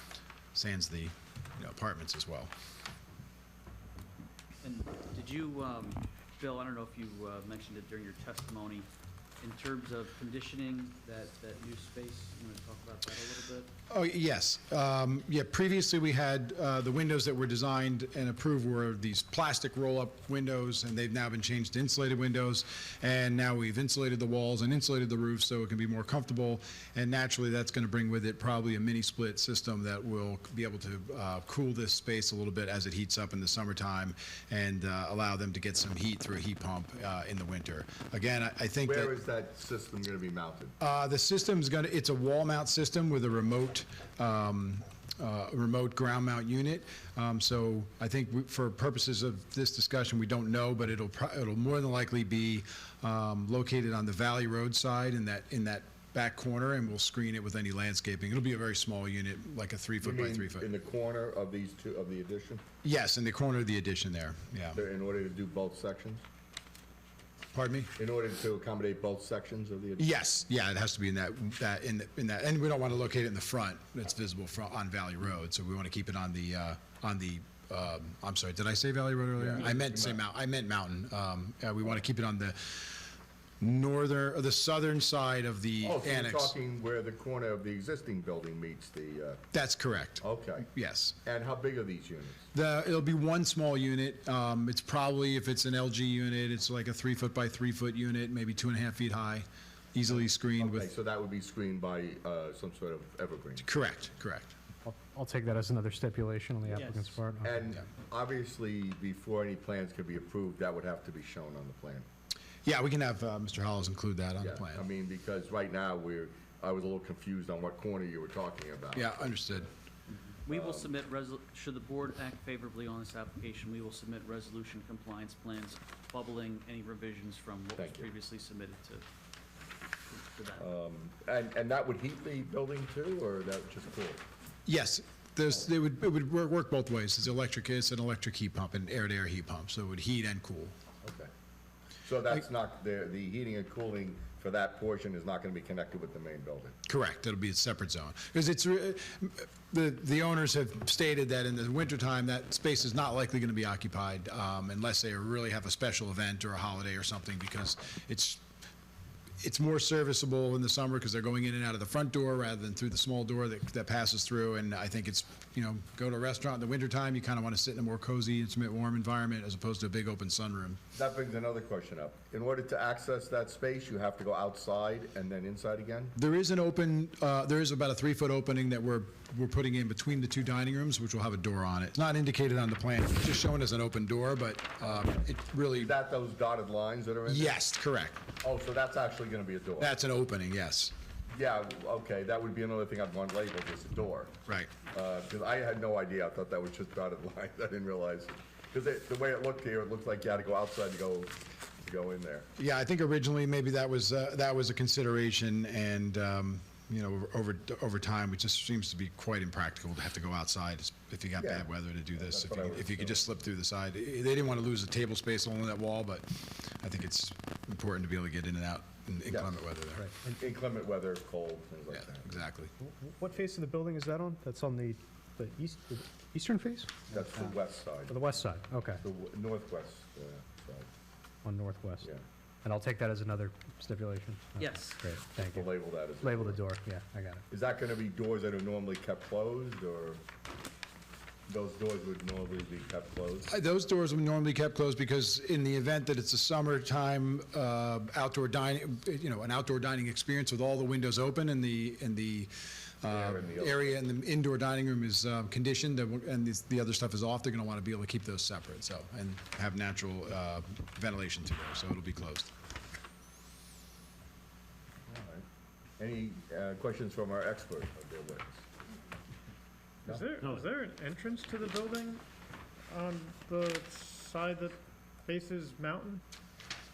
sans the you know, apartments as well. And did you, um, Bill, I don't know if you uh, mentioned it during your testimony, in terms of conditioning that, that new space, you want to talk about that a little bit? Oh, yes. Um, Yeah, previously, we had, uh, the windows that were designed and approved were these plastic roll-up windows, and they've now been changed to insulated windows. And now we've insulated the walls and insulated the roof so it can be more comfortable. And naturally, that's going to bring with it probably a mini-split system that will be able to uh, cool this space a little bit as it heats up in the summertime and uh, allow them to get some heat through a heat pump uh, in the winter. Again, I I think that... Where is that system going to be mounted? Uh, The system's going to, it's a wall mount system with a remote, um, uh, remote ground mount unit. Um, So I think we- for purposes of this discussion, we don't know, but it'll, pro- it'll more than likely be um, located on the Valley Road side in that, in that back corner, and we'll screen it with any landscaping. It'll be a very small unit, like a three You foot by mean three In foot. the corner of these two, of the addition, Yes, in the corner of the addition there, yeah. There- in order to do both sections? Pardon me? In order to accommodate both sections of the addition? Yes, yeah, it has to be in that, that, in, the- in that, and we don't want to locate it in the front, that's visible from, on Valley Road, so we want to keep it on the, uh, on the, um, I'm sorry, did I say Valley Road earlier? I meant to say Mount, I meant Mountain, um, uh, we want to keep it on the northern, or the southern side of the Oh, so you're annex. talking where the corner of the existing building meets the, uh, That's correct, okay. yes. And how big are these units? The, it'll be one small unit. Um, it's probably, if it's an LG unit, it's like a three foot by three foot unit, maybe two and a half feet high, easily screened Okay, with, so that would be screened by uh, some sort of evergreen. correct, correct. I'll- I'll take that as another stipulation on the applicant's Yes. part. Okay. And obviously, before any plans could be approved, that would have to be shown on the plan. Yeah, we can have uh, Mr. Hollis include that on the Yeah, plan. I mean, because right now, we're, I was a little confused on what corner you were talking about. Yeah, understood. We Um, will submit, resol- should the board act favorably on this application, we will submit resolution compliance plans bubbling any revisions from what was Thank you. Uh, previously submitted to, to that. And, and that would heat the building too, or that would just cool? Yes, there's, it would, it would wor- work both ways. It's electric, it's an electric heat pump, an air-to-air heat pump, so it would heat and cool. Okay. So that's not, the, the heating and cooling for that portion is not gonna be connected with the main building? Correct, it'll be a separate zone. Because it's, re- the, the owners have stated that in the wintertime, that space is not likely going to be occupied um, unless they really have a special event or a holiday or something, because it's, it's more serviceable in the summer because they're going in and out of the front door rather than through the small door that, that passes through. And I think it's, you know, go to a restaurant in the wintertime, you kind of want to sit in a more cozy, intimate, warm environment as opposed to a big open sunroom. That brings another question up. In order to access that space, you have to go outside and then inside again? There is an open, uh, there is about a three-foot opening that we're, we're putting in between the two dining rooms, which will have a door on it. It's not indicated on the plan, it's just showing as an open door, but um, it really, Is that those dotted lines that are in? there? yes, correct. Oh, so that's actually gonna be a door? That's an opening, yes, Yeah, okay, that would be another thing I'd want labeled as a door. right. Uh, cause I had no idea, I thought that was just dotted lines, I didn't realize. Cause it, the way it looked here, it looked like you had to go outside to go, to go in there. Yeah, I think originally maybe that was, uh, that was a consideration, and, um, you know, over, over time, it just seems to be quite impractical to have to go outside if you got Yeah. bad weather to do this, That's if what I you, would if you could assume. just slip through the side. Eh, They didn't want to lose the table space along that wall, but I think it's important to be able to get in and out in inclement weather there. Inclement weather, cold, things like that. exactly. What face of the building is that on? That's on the, the east, the eastern face? That's the west side, Or the west side? Okay, the w- northwest uh, side, on northwest. yeah. And I'll take that as another stipulation. Okay, Yes. Great, thank We'll you. label that as. Label the door, yeah, I got it. Is that gonna be doors that are normally kept closed, or those doors would normally be kept closed? Those doors would normally kept closed because in the event that it's a summertime uh, outdoor dining, you know, an outdoor dining experience with all the windows open and the, and the uh, Air in the open. area and the indoor dining room is uh, conditioned and we're- and this- the other stuff is off, they're going to want to be able to keep those separate, so, and have natural uh, ventilation to there, so it'll be closed. Any uh, questions from our expert of their witness? Is there, is there an entrance to the building on the side that faces mountain?